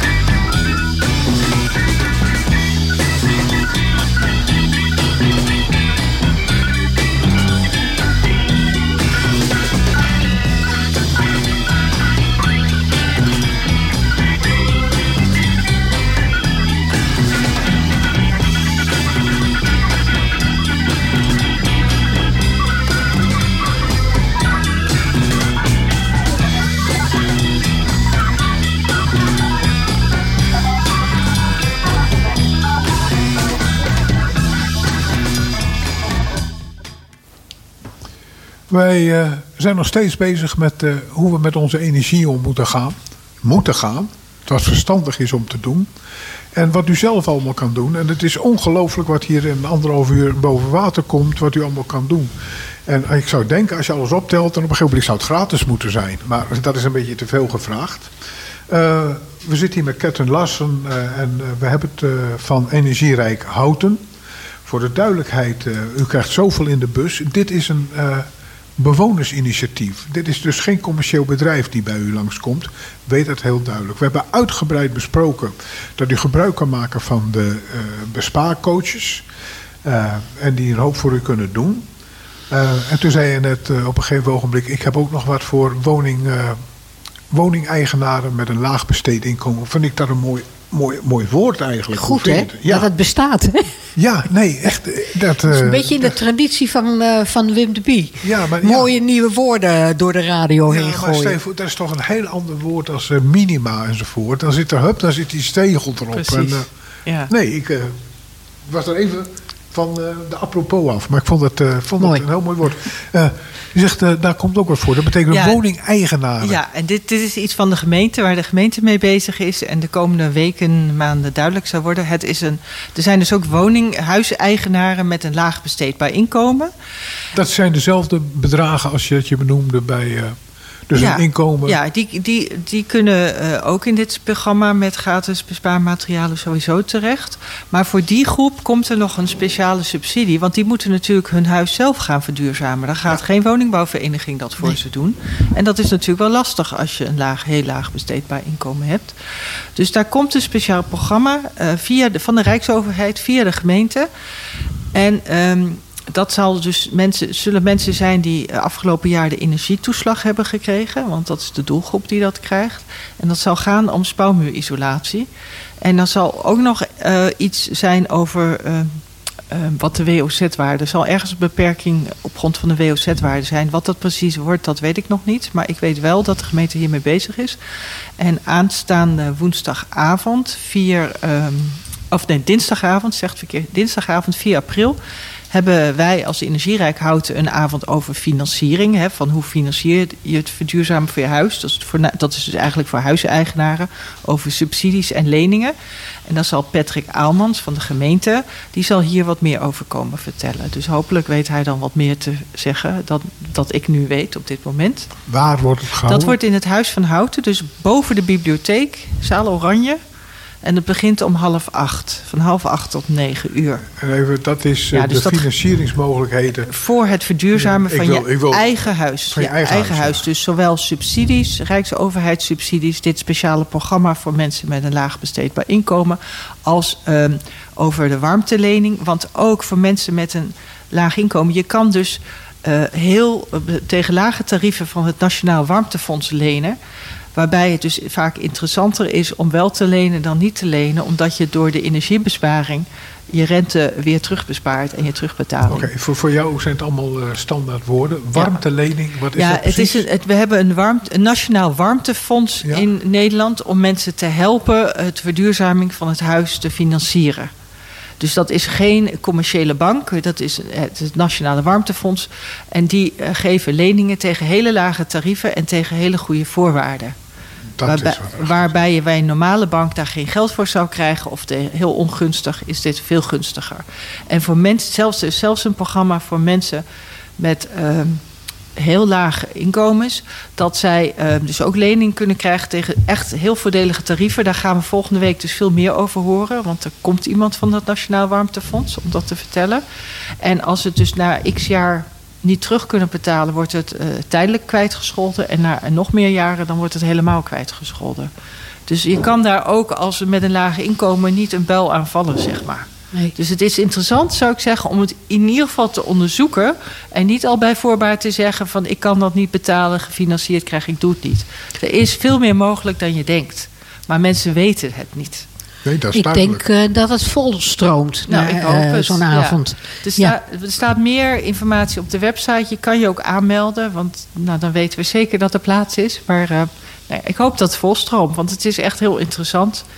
Wij eh, zijn nog steeds bezig met eh, hoe we met onze energie om moeten gaan. Moeten gaan. Wat verstandig is om te doen. En wat u zelf allemaal kan doen. En het is ongelooflijk wat hier in anderhalf uur boven water komt. Wat u allemaal kan doen. En ik zou denken, als je alles optelt, dan op een gegeven moment zou het gratis moeten zijn. Maar dat is een beetje te veel gevraagd. Eh, we zitten hier met Ketten Lassen en we hebben het van Energierijk Houten. Voor de duidelijkheid, u krijgt zoveel in de bus. Dit is een bewonersinitiatief. Dit is dus geen commercieel bedrijf die bij u langskomt. Weet dat heel duidelijk. We hebben uitgebreid besproken dat u gebruik kan maken van de eh bespaarcoaches. eh, en die een hoop voor u kunnen doen. Eh, en toen zei je net op een gegeven ogenblik... ik heb ook nog wat voor woning, woningeigenaren met een laag besteed inkomen. Vind ik dat een mooi, mooi, mooi woord eigenlijk. Goed vind hè? Ja, dat het bestaat. Hè? ja, nee, echt. eh, Dat, Dat is eh, een beetje in de traditie van, eh, van Wim de Bie. Ja, maar ja. Mooie nieuwe woorden door de radio Ja, heen maar gooien. voor, dat is toch een heel ander woord als eh, minima enzovoort. Dan zit er, hup, dan zit die stegel erop. Precies. En, eh, Ja. nee, ik eh, was er even van eh, de apropos af. Maar ik vond het, eh, vond het een heel mooi woord. Je zegt, daar komt ook wat voor. Dat betekent Ja. woningeigenaren. Ja, en dit, dit is iets van de gemeente, waar de gemeente mee bezig is. En de komende weken, maanden duidelijk zou worden. Het is een, er zijn dus ook woning, huiseigenaren met een laag besteedbaar inkomen. Dat zijn dezelfde bedragen als je het je benoemde bij... dus ja, een inkomen. Ja, die, die, die kunnen eh, ook in dit programma met gratis bespaarmaterialen sowieso terecht. Maar voor die groep komt er nog een speciale subsidie. Want die moeten natuurlijk hun huis zelf gaan verduurzamen. Dan gaat geen woningbouwvereniging dat voor ze doen. En dat is natuurlijk wel lastig als je een laag, heel laag besteedbaar inkomen hebt. Dus daar komt een speciaal programma eh, via de, van de Rijksoverheid, via de gemeente. En ehm, dat zal dus mensen, zullen mensen zijn die eh, afgelopen jaar de energietoeslag hebben gekregen. Want dat is de doelgroep die dat krijgt. En dat zal gaan om spouwmuurisolatie. En dan zal ook nog eh, iets zijn over eh, Ehm, wat de WOZ-waarde. zal ergens een beperking op grond van de WOZ-waarde zijn. Wat dat precies wordt, dat weet ik nog niet. Maar ik weet wel dat de gemeente hiermee bezig is. En aanstaande woensdagavond, 4, um, of nee, dinsdagavond, zegt verkeerd, dinsdagavond 4 april hebben wij als Energierijk Houten een avond over financiering. Hè, van hoe financier je het verduurzamen voor je huis. Dat is, voor, dat is dus eigenlijk voor huiseigenaren. Over subsidies en leningen. En dan zal Patrick Aalmans van de gemeente... die zal hier wat meer over komen vertellen. Dus hopelijk weet hij dan wat meer te zeggen... dan dat ik nu weet op dit moment. Waar wordt het gehouden? Dat wordt in het Huis van Houten. Dus boven de bibliotheek. Zaal Oranje. En het begint om half acht. Van half acht tot negen uur. En even, dat is ja, eh, dus de financieringsmogelijkheden. Voor het verduurzamen van je eigen huis. Van je eigen, huis, Dus zowel subsidies, rijksoverheidssubsidies... dit speciale programma voor mensen met een laag besteedbaar inkomen... als um, over de warmtelening. Want ook voor mensen met een laag inkomen... je kan dus uh, heel uh, tegen lage tarieven van het Nationaal Warmtefonds lenen... Waarbij het dus vaak interessanter is om wel te lenen dan niet te lenen, omdat je door de energiebesparing je rente weer terugbespaart en je terugbetaalt. Oké, voor, voor jou zijn het allemaal uh, standaard woorden. Warmtelening, wat is ja, dat precies? Het is het, we hebben een, warmte, een nationaal warmtefonds ja. in Nederland... om mensen te helpen het verduurzaming van het huis te financieren. Dus dat is geen commerciële bank, dat is het, het Nationale Warmtefonds. En die uh, geven leningen tegen hele lage tarieven en tegen hele goede voorwaarden. Waarbij, waarbij je bij een normale bank daar geen geld voor zou krijgen, of de, heel ongunstig, is dit veel gunstiger. En voor mensen, zelfs, zelfs een programma voor mensen met uh, heel lage inkomens, dat zij uh, dus ook lening kunnen krijgen tegen echt heel voordelige tarieven. Daar gaan we volgende week dus veel meer over horen, want er komt iemand van het Nationaal Warmtefonds om dat te vertellen. En als het dus na x jaar niet terug kunnen betalen, wordt het uh, tijdelijk kwijtgescholden. En na nog meer jaren, dan wordt het helemaal kwijtgescholden. Dus je kan daar ook als met een lage inkomen niet een bel aan vallen, zeg maar. Nee. Dus het is interessant, zou ik zeggen, om het in ieder geval te onderzoeken. En niet al bij voorbaat te zeggen van ik kan dat niet betalen, gefinancierd krijg ik, doe het niet. Er is veel meer mogelijk dan je denkt. Maar mensen weten het niet. Nee, dat is ik denk uh, dat het volstroomt nou, ik hoop uh, zo'n avond. Er, sta, er, staat meer informatie op de website. Je kan je ook aanmelden, want nou, dan weten we zeker dat er plaats is. Maar uh, nee, ik hoop dat het volstroomt, want het is echt heel interessant.